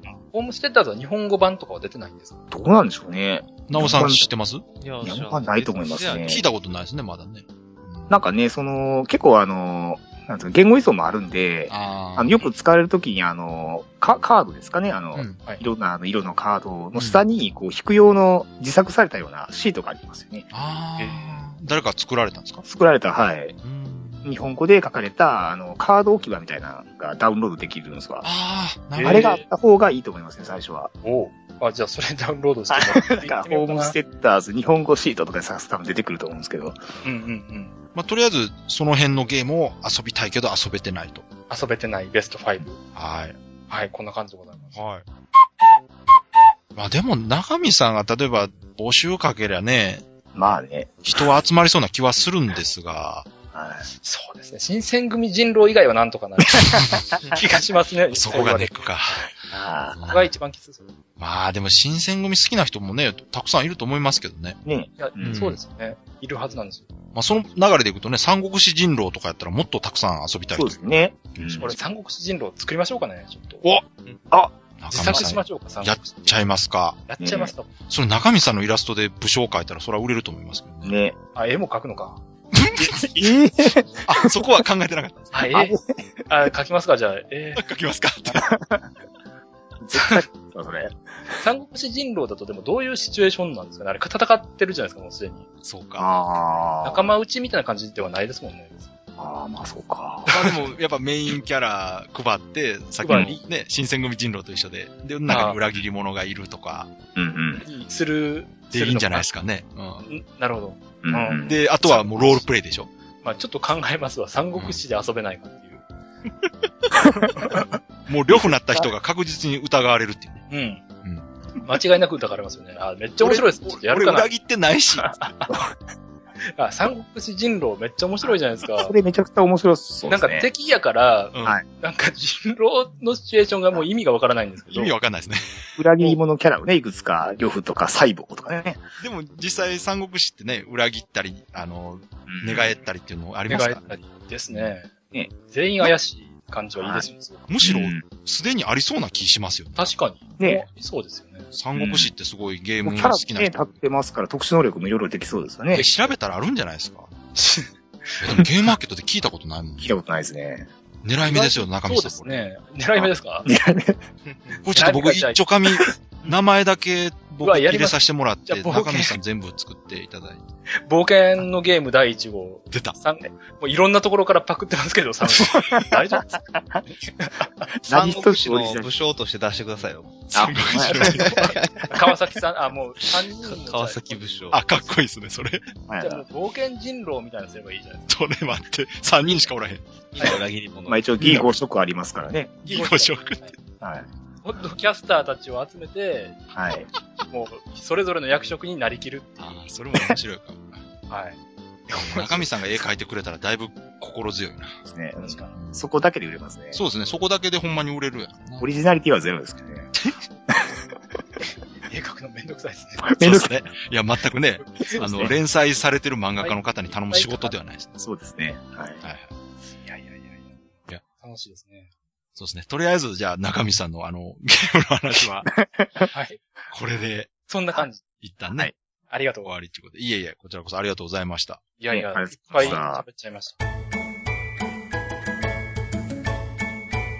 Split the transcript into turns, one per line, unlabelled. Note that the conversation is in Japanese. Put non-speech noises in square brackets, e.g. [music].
ホームステッダーズは日本語版とかは出てないんですか
どうなんでしょうね。
なおさん知ってます
いや
いやまあないと思いますね
聞いたことないですね、まだね。うん
なんかね、その、結構あの、なんていうの言語依存もあるんで、
あー
あの、よく使われるときにあの、カカードですかね、あの、
うん
はい
い。ろんなあの色のカードの下に、こう、引く用の自作されたようなシートがありますよね。
あー誰か作られたんですか
作られた、はい。
うん
日本語で書かれた、あの、カード置き場みたいなのがダウンロードできるんですわ。
ああ、な
えー
るほ
あれがあった方がいいと思いますね、最初は。
おうあ、じゃあそれ [laughs] ダウンロードして
なんか、ホームステッターズ、日本語シートとかで探す多分出てくると思うんですけど。
うんうんうん。
ど。まあ、とりあえず、その辺のゲームを遊びたいけど遊べてないと。
遊べてないベスト5。
はい。
はい、こんな感じでございます。
はい。まあでも、中身さんが例えば募集かけりゃね、
まあね。
人は集まりそうな気はするんですが、
はい
そうですね。新選組人狼以外はなんとかな [laughs] る気がしますね。
そこがネックか。
あ
ここが一番きつそう。
まあでも、新選組好きな人もね、たくさんいると思いますけどね。
あ。ね
いや、
うん
そうですよね。いるはずなんですよ。
まあその流れでいくとね、三国志人狼とかやったらもっとたくさん遊びたい
そうですね。うん
俺、三国志人狼作りましょうかね、ちょっと。
お
自
中身
作し
さん
ましょうか、三
や
国
っ
志。
ちゃいますか。
やっちゃいますか。
それ中身さんのイラストで武将書いたらそれは売れると思いますけどね。
ね。
あ、絵も描くのか。
ええ
あ、そこは考えてなかったです。
あ、絵
あれ
あ、描きますか、じゃあ。えー
書きますかって。
絶対、それ。
三国志人狼だとでもどういうシチュエーションなんですかねあれ、戦ってるじゃないですか、もうすでに。
そうか。
ああ。
仲間内みたいな感じではないですもんね。
ああ、まあそうか。
まあでも、やっぱメインキャラ配って、さっきのね、新選組人狼と一緒で、で、中に裏切り者がいるとか、
うん
する、
でいいんじゃないですすかね。
か。んなるほど。
うん。うんうん
うん。で、あとはもうロールプレイでしょ。
まあちょっと考えますわ。三国志で遊べないかっていう。
もう良くなった人が確実に疑われるっていうね。
うん。間違いなく疑われますよね。あ、めっちゃ面白いです。ちょっとやる
俺
かな
裏。切ってない [laughs] し。
あ、三国志人狼めっちゃ面白いじゃないですか
そ。れめちゃくちゃ面白そう
なん
です
か
ね。
敵やから、
うん
はい
なんか人狼のシチュエーションがもう意味がわからないんですけ
意
ど。
味わかんないですね。
裏切り者キャラをね、いくつか、漁夫とかサイボーとかね。
でも実際三国志ってね、裏切ったり、あの、
うん
寝返ったりっていうのあり
寝
ます
返
から
っ。たりですね。
ね
全員怪しい感じはいいですよね。すごく
むしろ
う、ん
すでにありそうな気しますよね。
確かに。
ね
もうそうですよね。
三国志ってすごいゲー
もう
ム
キャ
が
ラ
好き
って
な
ね、
人
立ってますから、特殊能力もいろいろできそうですよね
え、。調べたらあるんじゃないですかえ [laughs] でもゲームマーケットで聞いたことないもん。
聞いたことないですね。
狙い目ですよ、中身
そうで
さん。
す
これ。
ね。狙い目ですか
これちょっと僕、一丁紙、名前だけ
う
僕
わやり
入れ
ます
させてもらって、
じゃあ冒険
中身さん全部作っていただいて。
冒険のゲーム第1号。
出た。
三もういろんなところからパクってますけど、三国 [laughs] 志大丈夫ですか
三国志の武将として出してくださいよ。
あ、
川崎さん、あ、もう3人の。
川崎武将。
あ、かっこいいですね、それ。
はい
じゃあもう冒険人狼みたいなのすればいいじゃないです
それ待って。3人しかおらへん。
いいね裏切り者。
まあ一応 D5 色ありますからね。
いいご紹介。
はい。
か。ポッドキャスターたちを集めて、
はい。
もう、それぞれの役職になりきるってい
あーそれも面白いかも。
う。はい。
中身さんが絵描いてくれたらだいぶ心強いな。
ですね。
確かに。
そこだけで売れますね。
そうですね、そこだけでほんまに売れるやんな。
オリジナリティはゼロですけど
[laughs]
ね。
絵描くのめんどくさいですね。
そう
めん
で
ど
すね。いや、全くね、あの、連載されてる漫画家の方に頼む仕事ではないです。
そうですね。
は
はい。
いはい。
いやいやいやいや。
いや
楽しいですね。
そうですね。とりあえず、じゃあ、中身さんのあの、 [laughs] ゲームの話は、
はい。
これで、
そんな感じ。
一旦ね、
ありがとう
終。わりってことで。いえいえ、こちらこそありがとうございました。
いやいや、
ねあ
い
り
っ
がとうご
ぱい
ざいました
喋っちゃいました。